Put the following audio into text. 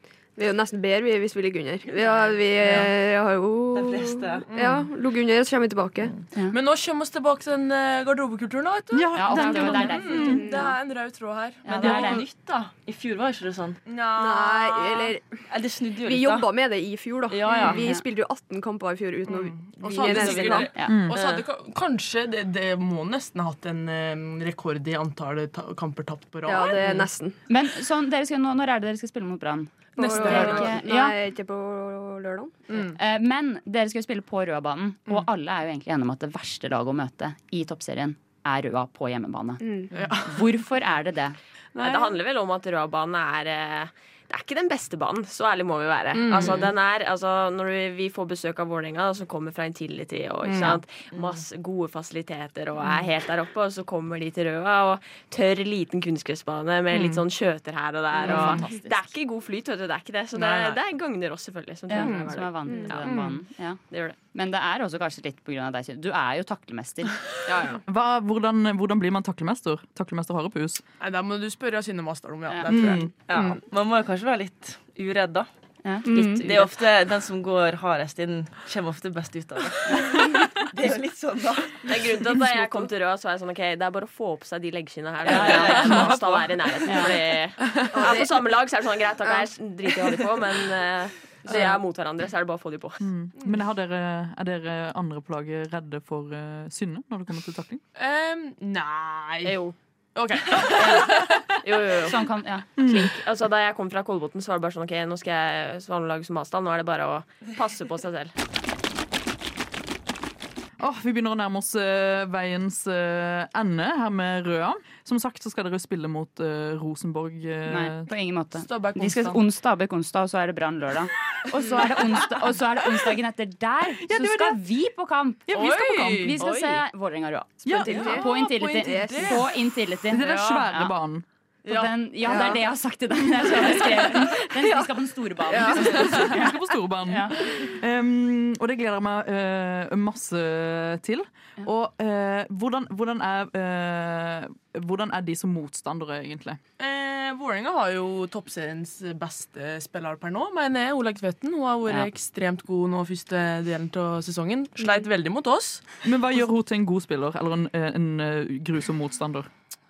Vi er jo nesten bedre vi, hvis vi ligger under. Vi har, vi, eh, har jo De fleste. Ja, ligget under, så kommer vi tilbake. Men nå kommer vi tilbake til den eh, garderobekulturen. da, Vet du? Ja, Ja, og den, det var det er derfor. Mm, det er en rød tråd her. Ja, Det det er var det. nytt, da. I fjor var ikke det sånn. Nei, Ah, eller Eller, det snudde jo Vi litt, da. jobba med det i fjor, da. Ja, ja. Vi spilte jo 18 kamper i fjor uten å Og så vinne en hadde eneste sikkert- kamp. Ja. Mm. og så hadde ka- kanskje det, det må nesten ha hatt en eh, rekord i antall ta kamper tapt på rad. Ja, det er nesten. Men sånn, dere skal, nå, når er det dere skal spille mot Brann? På, Nesten. Det er ikke- nei, ikke på lørdag. Eh, men dere skal jo spille på Røabanen, og alle er jo egentlig enige om at det verste laget å møte i Toppserien er Røa på hjemmebane. Hvorfor er det det? Nei. Det handler vel om at Røa-banen er eh, Det er ikke den beste banen, så ærlig må vi være. Altså, den er, altså, når vi, vi får besøk av Vålerenga, da, som kommer fra Intility og ikke sant? masse gode fasiliteter og er helt der oppe, og så kommer de til Røa og tørr, liten kunstgressbane med litt sånn skjøter her og der. Og Fantastisk. det er ikke god flyt, vet du. Det er ikke det. Så det, Nei, nei. det gagner oss selvfølgelig. Som Ja, trenere å være som er der. vant til den banen. Ja. det gjør det. Men det er også kanskje litt pga. deg. Synne. Du er jo taklemester. Hva, hvordan, hvordan blir man taklemester? Taklemester Harepus? Nei, Da må du spørre Synne Masterdom. Ja, Ja. det tror jeg. Mm. Ja, Mm. man må jo kanskje være litt uredd, da. Ja. Det er ofte den som går hardest inn, kommer ofte best ut av det. Det er jo litt sånn, da. Det er grunnen til at da jeg kom til Røa, så var jeg sånn OK, det er bare å få på seg de leggskinnene her. Ja, ja, ja. Mastad er i nærheten. Fordi, ja, på samme lag så er det sånn greit, da kan jeg drite i å ha de på, men eh, så jeg er mot hverandre, så er det bare å få de på. Men har dere, er dere andre på laget redde for eh, Synne når det kommer til takling? Ehm, nei Jo. OK. Jo, jo, jo. Sånn kan, ja. Altså, da jeg kom fra Kolbotn, så var det bare sånn OK, nå skal jeg svane lag som Mastad. Nå er det bare å passe på seg selv. Åh, vi begynner å nærme oss eh, veiens eh, ende her med Røa. Som sagt så skal dere spille mot eh, Rosenborg. eh, Nei, på ingen måte. Stabæk De skal onsdag. onsdag, Stabæk onsdag, og så er det Brann lørdag. Og så er det, onsdag, og så er det onsdagen etter der, Ja, det så var skal vi på kamp. Ja, vi skal på kamp. Vi skal Oi. se Vålerenga Røa. Ja, På Intility. ja, På på Intility. Intility. På Intility. Det er den svære Ja. banen. Ja. Den, ja, det er det jeg har sagt til deg. Det er sånn jeg skrev den. Den vi skal på den store banen. liksom. Vi skal på Storbanen. Ja. Um, og det gleder jeg meg eh, masse til. Og eh, hvordan, hvordan, er, eh, hvordan er de som motstandere, egentlig? Eh, Vålerenga har jo toppseriens beste spiller per nå, mener jeg. Ola Tvedten. Hun har vært Ja. ekstremt god nå første delen av sesongen. Sleit veldig mot oss. Men hva gjør hun til en god spiller, eller en, en eh, grusom motstander?